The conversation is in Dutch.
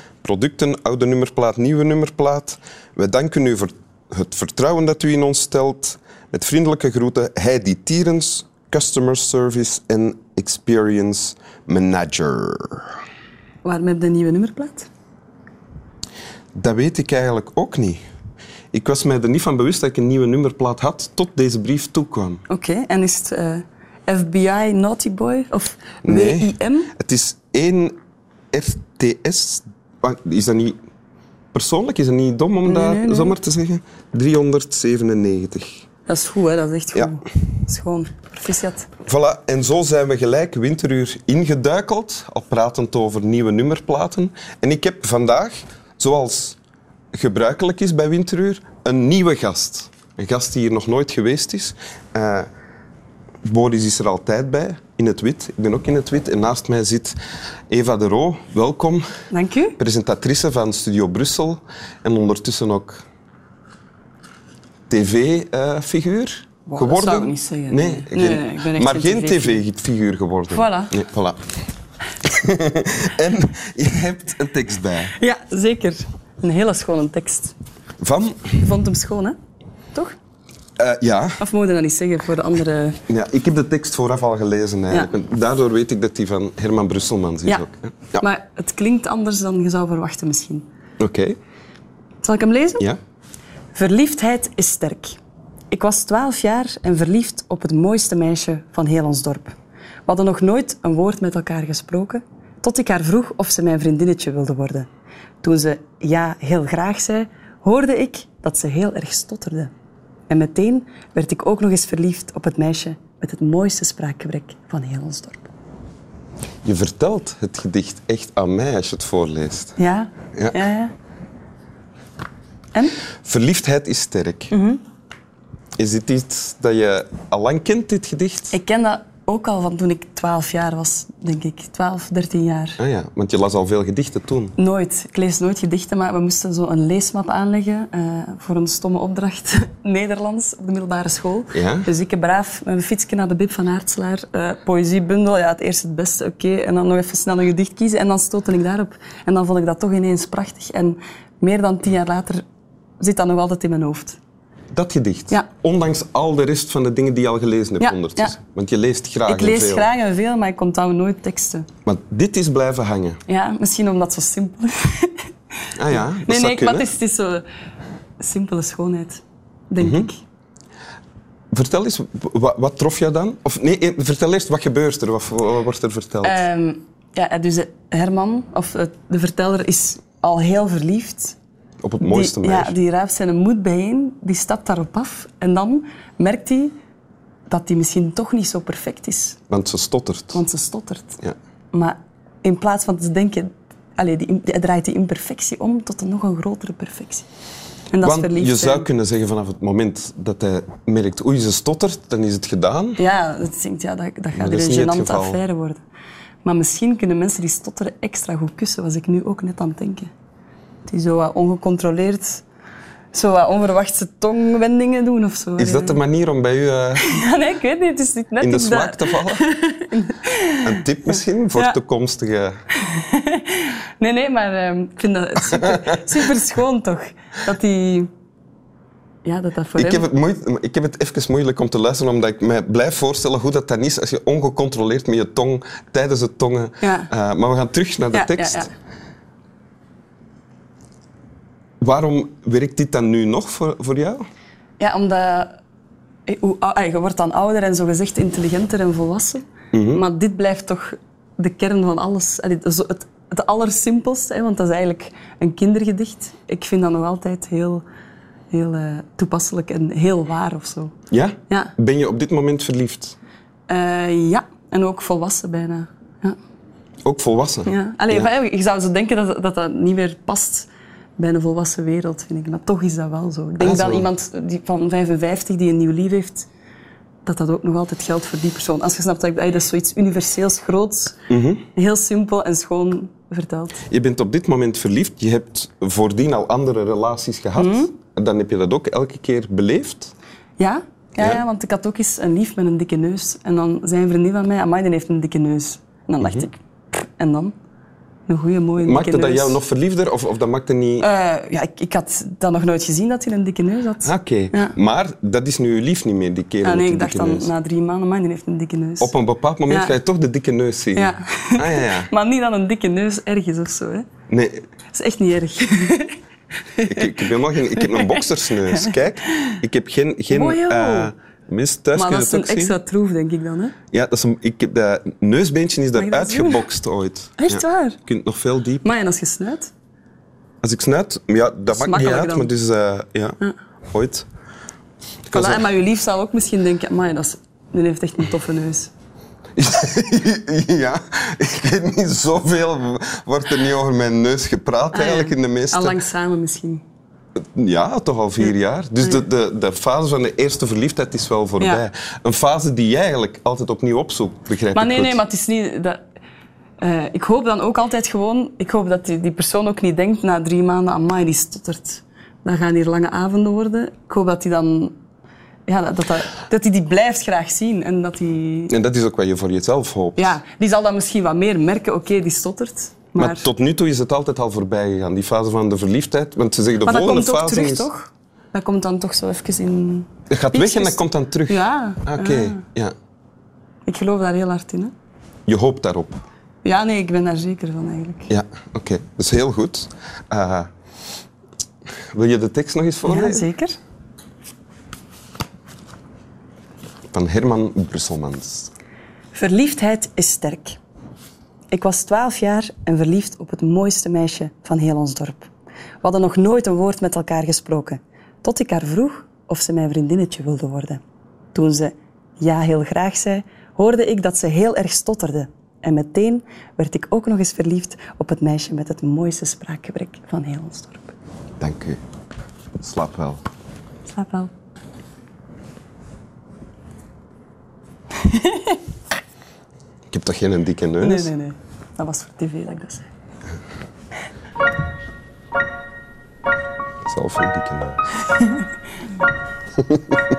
Producten, oude nummerplaat, nieuwe nummerplaat. Wij danken u voor het vertrouwen dat u in ons stelt. Met vriendelijke groeten, Heidi Tierens, Customer Service en Experience Manager. Waarom heb je een nieuwe nummerplaat? Dat weet ik eigenlijk ook niet. Ik was mij er niet van bewust dat ik een nieuwe nummerplaat had tot deze brief toekwam. Oké, en is het eh, FBI Naughty Boy of WIM? het is één RTS. Wa- Is dat niet persoonlijk? Is het niet dom om dat nee, nee. zomaar te zeggen? 397. Dat is goed, hè? dat is echt goed. Ja. Dat is gewoon proficiat. Voilà, en zo zijn we gelijk winteruur ingeduikeld, al pratend over nieuwe nummerplaten. En ik heb vandaag, zoals gebruikelijk is bij winteruur, een nieuwe gast. Een gast die hier nog nooit geweest is. Eh, Boris is er altijd bij, in het wit. Ik ben ook in het wit. En naast mij zit Eva de Roo. Welkom, Dank u. presentatrice van Studio Brussel. En ondertussen ook tv-figuur Wow, dat geworden. zou ik niet zeggen, Nee, nee. geen- Nee, ik ben echt maar geen geen TV-figuur. tv-figuur geworden. Voilà. Nee, voilà. en je hebt een tekst bij. Ja, zeker. Een hele schone tekst. Van, Je vond hem schoon, hè? Toch? eh, ja, Of moet je dat niet zeggen voor de andere... Ja, ik heb de tekst vooraf al gelezen eigenlijk. Daardoor weet ik dat die van Herman Brusselmans is Ja. ook. hè? Ja. Maar het klinkt anders dan je zou verwachten misschien. Oké. Zal ik hem lezen? Ja. Verliefdheid is sterk. Ik was 12 jaar en verliefd op het mooiste meisje van heel ons dorp. We hadden nog nooit een woord met elkaar gesproken, tot ik haar vroeg of ze mijn vriendinnetje wilde worden. Toen ze ja heel graag zei, hoorde ik dat ze heel erg stotterde. En meteen werd ik ook nog eens verliefd op het meisje met het mooiste spraakgebrek van heel ons dorp. Je vertelt het gedicht echt aan mij als je het voorleest. Ja? Ja. ja, ja. En? Verliefdheid is sterk. Mhm. Is dit iets dat je al lang kent, dit gedicht? Ik ken dat ook al van toen ik 12 jaar was, denk ik. 12, 13 jaar. Ah ja, want je las al veel gedichten toen. Nooit. Ik lees nooit gedichten, maar we moesten zo een leesmap aanleggen eh, voor een stomme opdracht. Nederlands op de middelbare school. Ja? Dus ik heb braaf met mijn fietsje naar de Bib van Aartslaar. eh, poëziebundel, ja, het eerste het beste, oké. En dan nog even snel een gedicht kiezen en dan stootte ik daarop. En dan vond ik dat toch ineens prachtig. En meer dan tien jaar later zit dat nog altijd in mijn hoofd. Dat gedicht. Ja. Ondanks al de rest van de dingen die je al gelezen hebt Ja, ondertussen. ja. Want je leest graag ik lees en Ah, veel. graag en veel, maar ik onthoud nooit teksten. Want dit is blijven hangen. Ja, misschien omdat het zo simpel is. Ah ja, dat Nee, zou nee, ik- maar kunnen. het is, het is zo simpele schoonheid, denk Mhm. ik. Vertel eens, wat, wat trof je dan? Of nee, eh, vertel eerst, wat gebeurt er? Wat, wat wordt er verteld? Ehm, ja, dus Herman, of eh, de verteller, is al heel verliefd. Op het mooiste die, meisje. Ja, die raapt zijn moed bijeen, die stapt daarop af. En dan merkt hij dat hij misschien toch niet zo perfect is, Want ze stottert. want ze stottert. Ja. Maar in plaats van te denken, allee, die, hij draait die imperfectie om tot een nog een grotere perfectie. En dat Want is verliefd. je zou zijn. kunnen zeggen vanaf het moment dat hij merkt, oei, ze stottert, dan is het gedaan. Ja, dat, denkt, ja, dat, dat gaat dat is niet weer een het gênante geval. affaire worden. Maar misschien kunnen mensen die stotteren extra goed kussen, was ik nu ook net aan het denken. Die zo wat ongecontroleerd, zo wat onverwachte tongwendingen doen of zo. Is dat de manier om bij u eh, Ja, nee, ik weet niet. Het is niet net in de iets smaak te dat... vallen? Een tip misschien voor Ja. toekomstige... Nee, nee, maar ehm, ik vind dat super, super schoon toch. Dat die... Ja, dat dat voor Ik hem... heb, het moe- ik heb het even moeilijk om te luisteren, omdat ik mij blijf voorstellen hoe dat dan is als je ongecontroleerd met je tong, tijdens het tongen... Ja. Eh, maar we gaan terug naar de Ja, ja, tekst. ja. Waarom werkt dit dan nu nog voor, voor jou? Ja, omdat eh, hoe, ou- ah, je wordt dan ouder en zogezegd intelligenter en volwassen. Maar dit blijft toch de kern van alles. Allee, het- zo het, het allersimpelste, hè, want dat is eigenlijk een kindergedicht. Ik vind dat nog altijd heel, heel eh, toepasselijk en heel waar of zo. Ja? Ja. Ben je op dit moment verliefd? Eh, ja, en ook volwassen bijna. Ja. Ook volwassen? Ja. Ja. Allee, van, Ik zou zo denken dat, dat dat niet meer past bij een volwassen wereld, vind ik. Maar toch is dat wel zo. Ik denk Ah, zo. dat iemand die, van 55 die een nieuw lief heeft, dat dat ook nog altijd geldt voor die persoon. Als je snapt dat ik dat is zoiets universeels groots, Mhm. heel simpel en schoon verteld. Je bent op dit moment verliefd. Je hebt Mhm. voordien al andere relaties gehad. En Dan heb je dat ook elke keer beleefd. Ja, Ja, Ja. ja, want ik had ook eens een lief met een dikke neus. En dan zei een vriendin van mij, amai, die heeft een dikke neus. En dan dacht ik, "Pff, en dan? Een goede mooie dikke Mhm. Maakte neus. dat jou nog verliefder of, of dat maakte niet... Eh, ja, ik, ik had dat nog nooit gezien, dat hij een dikke neus had. Ah, Oké, Ja. maar dat is nu uw lief niet meer, die kerel Ah, nee, met die ik dacht dikke dan neus. na drie maanden, man, die heeft een dikke neus. Op een bepaald moment Ja. ga je toch de dikke neus zien. Ja. Ah ja, ja. Maar niet dan een dikke neus ergens of zo. Hè. Nee, Dat is echt niet erg. ik, ik, heb helemaal geen, ik heb een boksersneus. Kijk, ik heb geen... geen Mooi, joh. eh, mensen thuis maar kunnen dat is het een ook zien. extra troef, denk ik dan. Hè. Ja, dat is een, ik heb dat neusbeentje is je daar dat uitgebokst ooit. Echt Ja. waar? Je kunt nog veel diep. Maar en als je snuit? Als ik snuit, ja, dat maakt niet makkelijk uit, dan. maar dus, eh, ja, ooit. Voilà, was er- maar je lief zal ook misschien denken, maar dat is, die heeft echt een toffe neus. ja, ik weet niet, zoveel wordt er niet over mijn neus gepraat Ah, eigenlijk in de meeste... Al lang samen misschien. Ja, toch al Hm. vier jaar. Dus de, de, de fase van de eerste verliefdheid is wel voorbij. Ja. Een fase die je eigenlijk altijd opnieuw opzoekt, begrijp Maar ik nee, goed. nee, maar het is niet... Dat, eh, ik hoop dan ook altijd gewoon... Ik hoop dat die, die persoon ook niet denkt na drie maanden... Amai, die stottert. Dan gaan hier lange avonden worden. Ik hoop dat hij dan... Ja, dat dat, dat, die, die blijft graag zien. En dat die... En dat is ook wat je voor jezelf hoopt. Ja, die zal dan misschien wat meer merken. Oké, die stottert. Maar, Maar, tot nu toe is het altijd al voorbij gegaan, die fase van de verliefdheid. Want ze zeggen, de maar dat volgende komt ook fase terug, is... toch? Dat komt dan toch zo even in... Het gaat weg en Piekjes. dat komt dan terug. Ah, Ja, Ah. Oké, ja. ja. Ik geloof daar heel hard in, hè. Je hoopt daarop. Ja, nee, ik ben daar zeker van eigenlijk. Ja, oké. Dat is heel goed. Eh, wil je de tekst nog eens Ja, voorlezen? zeker. van Herman Brusselmans. Verliefdheid is sterk. Ik was twaalf jaar en verliefd op het mooiste meisje van heel ons dorp. We hadden nog nooit een woord met elkaar gesproken, tot ik haar vroeg of ze mijn vriendinnetje wilde worden. Toen ze ja heel graag zei, hoorde ik dat ze heel erg stotterde. En meteen werd ik ook nog eens verliefd op het meisje met het mooiste spraakgebrek van heel ons dorp. Dank u. Slaap wel. Slaap wel. Ik heb toch geen dikke neus? Nee, nee, nee. Dat was voor tv dat ik dat zei. Zelf een dikke